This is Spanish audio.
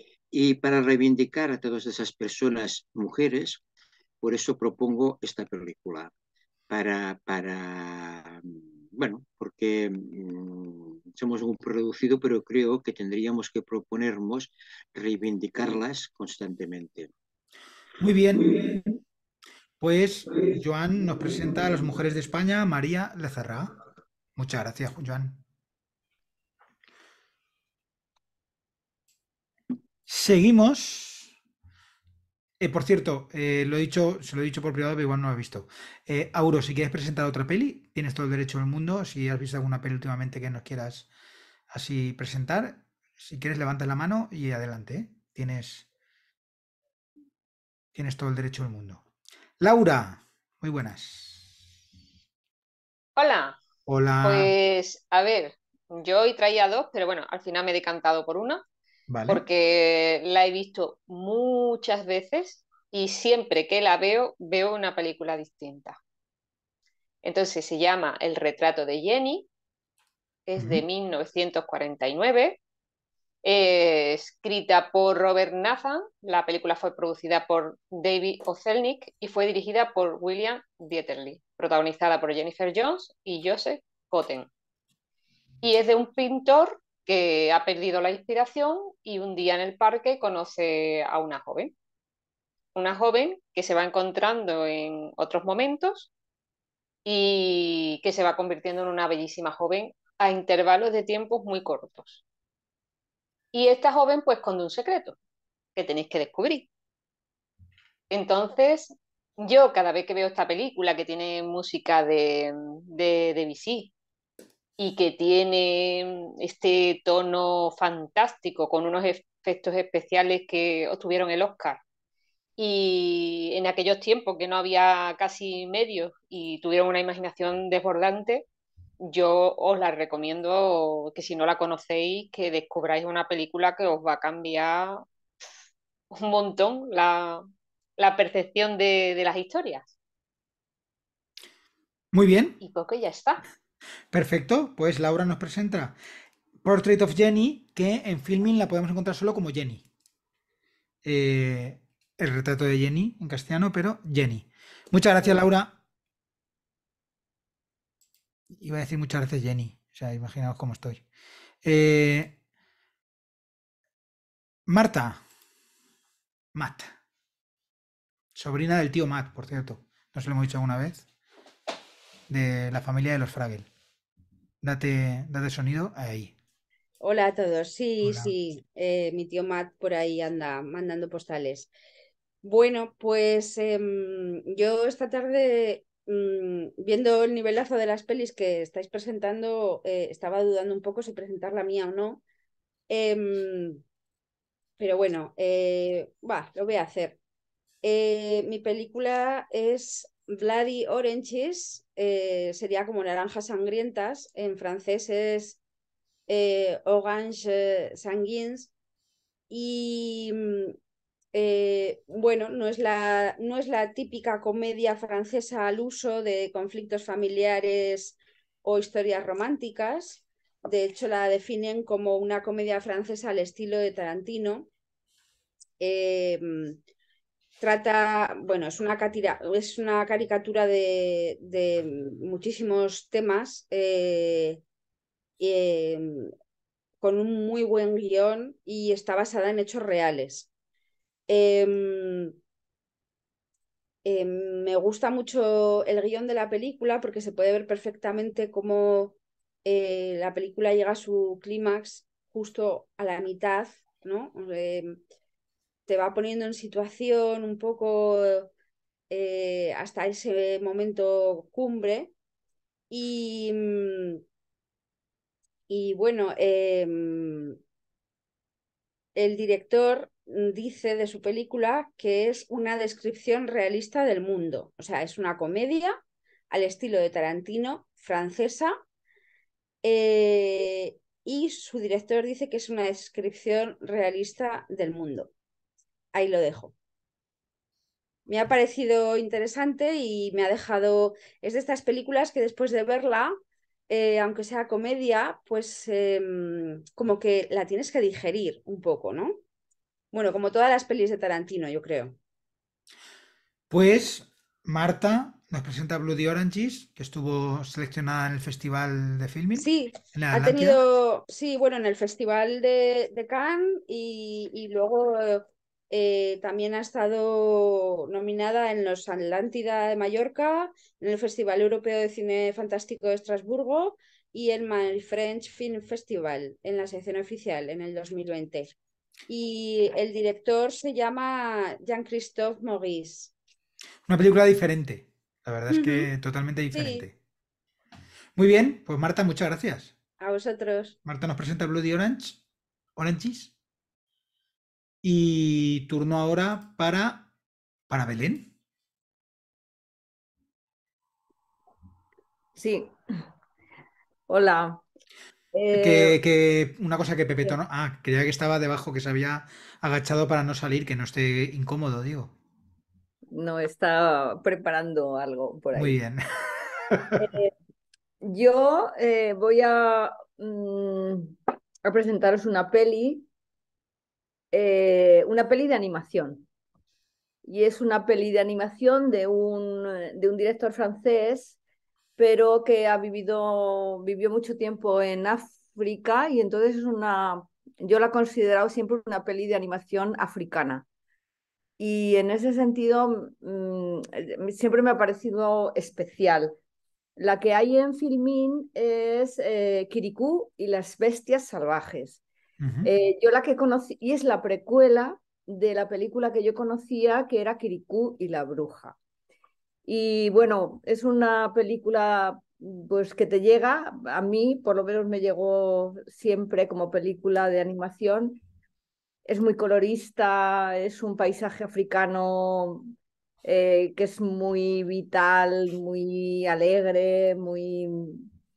Y para reivindicar a todas esas personas, mujeres, por eso propongo esta película, para, para bueno, porque mm, somos un reducido, pero creo que tendríamos que proponernos reivindicarlas constantemente. Muy bien. Pues Joan nos presenta a las mujeres de España, María Lezarra. Muchas gracias, Joan. Seguimos eh, por cierto, eh, lo he dicho, se lo he dicho por privado, pero igual no lo he visto. Eh, Auro, si quieres presentar otra peli, tienes todo el derecho del mundo. Si has visto alguna peli últimamente que nos quieras así presentar, si quieres levanta la mano y adelante. Tienes, tienes todo el derecho del mundo. Laura, muy buenas. Hola. Hola. Pues a ver, yo hoy traía dos, pero bueno, al final me he decantado por una porque la he visto muchas veces y siempre que la veo, veo una película distinta. Entonces se llama El retrato de Jenny, es de 1949, escrita por Robert Nathan, la película fue producida por David Ozelnik y fue dirigida por William Dieterle, protagonizada por Jennifer Jones y Joseph Cotten. Y es de un pintor que ha perdido la inspiración y un día en el parque conoce a una joven. Una joven que se va encontrando en otros momentos y que se va convirtiendo en una bellísima joven a intervalos de tiempos muy cortos. Y esta joven pues con un secreto que tenéis que descubrir. Entonces, yo cada vez que veo esta película que tiene música de, de Debussy, y que tiene este tono fantástico con unos efectos especiales que obtuvieron el Oscar. Y en aquellos tiempos que no había casi medios y tuvieron una imaginación desbordante, yo os la recomiendo que si no la conocéis, que descubráis una película que os va a cambiar un montón la, percepción de, de las historias. Muy bien. Y poco ya está. Perfecto, pues Laura nos presenta Portrait of Jenny, que en filming la podemos encontrar solo como Jenny. Eh, el retrato de Jenny en castellano, pero Jenny. Muchas gracias, Laura. Iba a decir muchas gracias, Jenny. O sea, imaginaos cómo estoy. Eh, Marta. Matt. Sobrina del tío Matt, por cierto. No se lo hemos dicho alguna vez de la familia de los Fraggle. Date, date sonido ahí. Hola a todos. Sí, sí, eh, mi tío Matt por ahí anda mandando postales. Bueno, pues em, yo esta tarde, mm, viendo el nivelazo de las pelis que estáis presentando, eh, estaba dudando un poco si presentar la mía o no. Em, pero bueno, eh, va, lo voy a hacer. mi película es Bloody Oranges eh, sería como naranjas sangrientas, en francés es eh, orange sanguines, y mm, eh, bueno, no es, la, no es la típica comedia francesa al uso de conflictos familiares o historias románticas. De hecho, la definen como una comedia francesa al estilo de Tarantino. Eh, trata, bueno, es una, caricatura de, muchísimos temas eh, em, con un muy buen guion y está basada en hechos reales. Em, em, me gusta mucho el guion de la película porque se puede ver perfectamente cómo eh, la película llega a su clímax justo a la mitad, ¿no? Te va poniendo en situación un poco eh, hasta ese momento cumbre. Y, mm, y bueno, em, el director dice de su película que es una descripción realista del mundo. O sea, es una comedia al estilo de Tarantino, francesa, eh, y su director dice que es una descripción realista del mundo ahí lo dejo. Me ha parecido interesante y me ha dejado, es de estas películas que después de verla, eh, aunque sea comedia, pues em, como que la tienes que digerir un poco, ¿no? Bueno, como todas las pelis de Tarantino, yo creo. Pues Marta nos presenta Bloody Oranges, que estuvo seleccionada en el Festival de Filming. Sí, ha tenido, sí, bueno, en el Festival de, Cannes y, y luego eh, también ha estado nominada en los Atlántida de Mallorca, en el Festival Europeo de Cine Fantástico de Estrasburgo y el My French Film Festival en la sección oficial en el 2020. Y el director se llama Jean-Christophe Maurice. Una película diferente, la verdad es que totalmente diferente. Muy bien, pues Marta, muchas gracias. A vosotros. Marta nos presenta Bloody Orange, Oranges. Y turno ahora para, para Belén. Sí. Hola. Que, eh, una cosa que Pepe Tono. Ah, creía que estaba debajo, que se había agachado para no salir, que no esté incómodo, digo. No, está preparando algo por ahí. Muy bien. Eh, yo eh, voy a, mm, a presentaros una peli eh, una peli de animación. Y es una peli de animación de un, de un director francés, pero que ha vivido, vivió mucho tiempo en África y entonces es una, yo la he considerado siempre una peli de animación africana. Y en ese sentido mm, siempre me ha parecido especial. La que hay en Filmin es eh, Kirikou y las bestias salvajes. Eh, yo la que conocí, y es la precuela de la película que yo conocía, que era Kirikou y la bruja. Y bueno, es una película pues que te llega, a mí por lo menos me llegó siempre como película de animación. Es muy colorista, es un paisaje africano eh, que es muy vital, muy alegre, muy